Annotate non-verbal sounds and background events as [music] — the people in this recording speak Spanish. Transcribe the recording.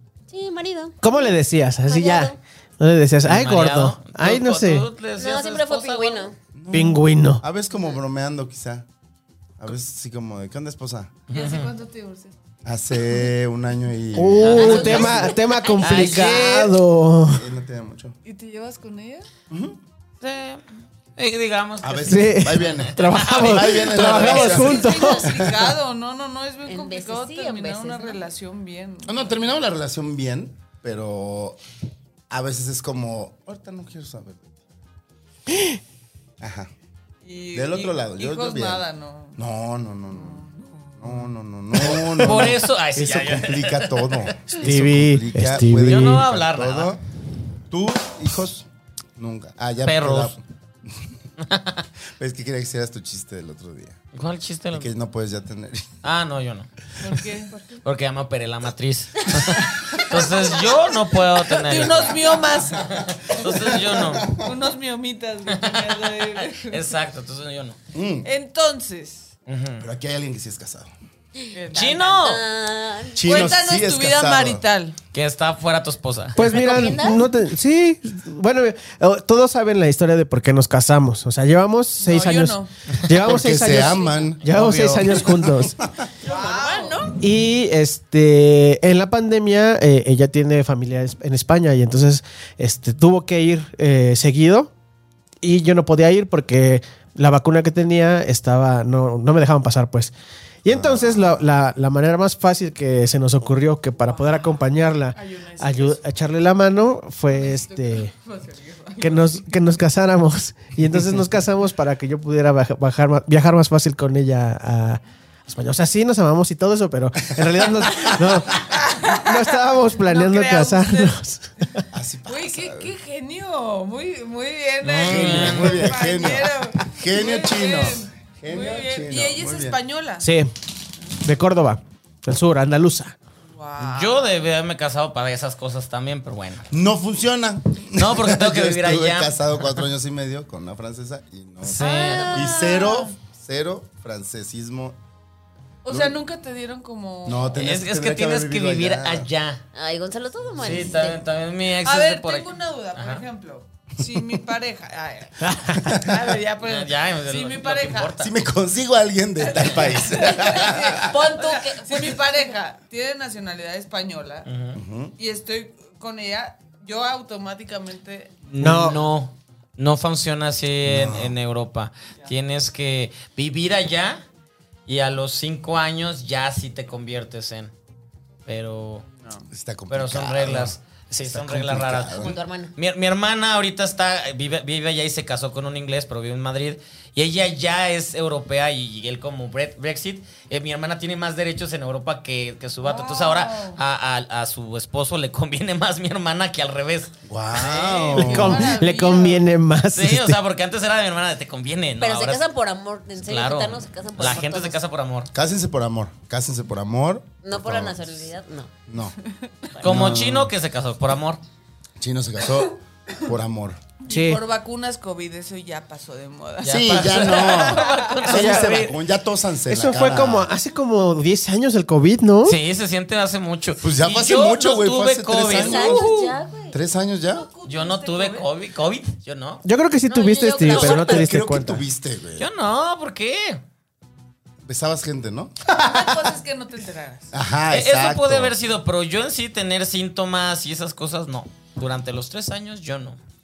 Sí, marido. ¿Cómo le decías? Así ya. Mareado. No le decías, ay, Mareado. gordo. Ay, ¿Tú- no tú- sé. tú le decías No, siempre fue esposa, pingüino. Pingüino. A veces como bromeando, quizá. A veces sí como de, ¿qué onda, esposa? ¿Y [laughs] hace cuánto te divorciaste? Hace un año y... Uh, Ah, tema, sí. [laughs] tema complicado. y no tiene mucho. ¿Y te llevas [laughs] con ella? Eh, digamos. que A sí. veces. Sí. Ahí viene. Trabajamos, Ahí viene la trabajamos relación. juntos. Pues Es bien complicado, no, no, no, es bien En complicado veces sí, en terminar veces una no. relación bien. No, no, terminamos la relación bien, pero a veces es como, ahorita no quiero saber. Ajá. Y- Del y- otro lado, yo- yo hijos bien. nada, no. No, no, no, no. No, no, no, no. no. Por eso- ay, sí, eso ya, ya. complica todo. Stevie, Eso complica, Stevie. puede Yo no voy a complicar hablar nada. Tú, hijos, nunca. Ah, ya. Perros. queda- [laughs] es que quería que hicieras tu chiste del otro día. ¿Cuál chiste? De que no puedes ya tener. Ah, no, yo no. [laughs] ¿Por qué? Porque ya me operé [laughs] la matriz. Entonces yo no puedo tener. Y unos [laughs] miomas, Entonces yo no. unos miomitas. güey, [laughs] tenías ahí. Exacto, entonces yo no. Eh, Mm, [laughs] Entonces, pero aquí hay alguien que sí es casado. ¡Chino! Ah, Chino cuéntanos sí es tu vida casado. marital. Que está fuera tu esposa. Pues mira, ¿Recomiendas? no te- sí, bueno, eh, todos saben la historia de por qué nos casamos. O sea, llevamos seis yo años. no. Llevamos Porque seis se años. aman. Llevamos Obvio. seis años [laughs] juntos. Ah, ¿no? Y este en la pandemia eh, ella tiene familia es- en España y entonces este tuvo que ir eh, seguido y yo no podía ir porque la vacuna que tenía estaba no no me dejaban pasar pues. Y entonces la, la- la manera más fácil que se nos ocurrió que para poder acompañarla, ayu- echarle la mano fue este que nos que nos casáramos [laughs] y entonces nos casamos para que yo pudiera baja- bajar ma- viajar más fácil con ella a España. O sea, sí nos amamos y todo eso, pero en realidad nos- no, [laughs] no estábamos planeando crea [laughs] casarnos. Así pasa. Güey, qué, qué genio. Muy, muy bien. Genio, ahí, muy bien, genio. compañero. Genio Muy chino. bien, Genio muy bien. chino. Y ella es muy bien. española. Sí, de Córdoba, del sur, andaluza. Wow. Yo debí haberme casado para esas cosas también, pero bueno. No funciona. No, porque tengo que Yo vivir estuve allá. casado cuatro años y medio con una francesa y no. Sí. Y cero, cero francesismo. O sea, nunca te dieron como. No, tenías- es, es que tendría haber tienes que vivido vivir allá. Ay, Gonzalo, todo mal. Este, Pues Sí, también, también mi ex A es de ver, por tengo aquí. una duda, por ejemplo. Si [laughs] mi pareja. Ay, ay. Claro, ya, pues, Ya, si lo- mi lo que pareja. importa. Si me consigo a alguien de tal país. [laughs] Pon tú [laughs] que. Si mi pareja tiene nacionalidad española y estoy con ella, yo automáticamente. No. No, no funciona así en, en Europa. Tienes que vivir allá y a los cinco años ya sí te conviertes en. Pero, Está complicado. pero son reglas. Sí, son reglas raras. Con tu hermana. Mi, mi hermana ahorita está, vive, vive allá y se casó con un inglés, pero vive en Madrid. Y ella ya es europea y, y él como Bre- Brexit. eh, mi hermana tiene más derechos en Europa que, que su vato. Entonces ahora a, a- a su esposo le conviene [laughs] más mi hermana que al revés. Wow. Le, [laughs] con- maravilla. le conviene más. Sí, este, o sea, porque antes era de mi hermana, te conviene. ¿no? Pero se Ahora- casan por amor. En serio, Claro. gitanos se casan por la amor gente se todos. casa por amor. Cásense por amor. Cásense por amor. No por la favor. nacionalidad, no. No. Como chino que se casó por amor. Chino se casó por amor. sí. Por vacunas COVID, eso ya pasó de moda. Ya sí, pasó. ya no. Eso Ya, ya, se güey. vacun- ya tósanse en la Eso fue cara. como hace como 10 años el COVID, ¿no? Sí, se siente hace mucho. Pues ya Y fue hace yo mucho, no güey, fue tuve hace tres COVID. años. Tres años ya, güey. ¿Tres años ya? Yo no tuve COVID. ¿COVID? Yo no. Yo creo que sí No, tuviste, yo- yo Stevie, creo- pero no te Pero diste creo cuenta. que tuviste, güey. Yo no, ¿por qué? Besabas gente, ¿no? Una cosa Ah, pues es que no te enteraras. Ajá, Ah, E- exacto. Eso puede haber sido, pero yo en sí tener síntomas y esas cosas, no. Durante los tres años, yo no.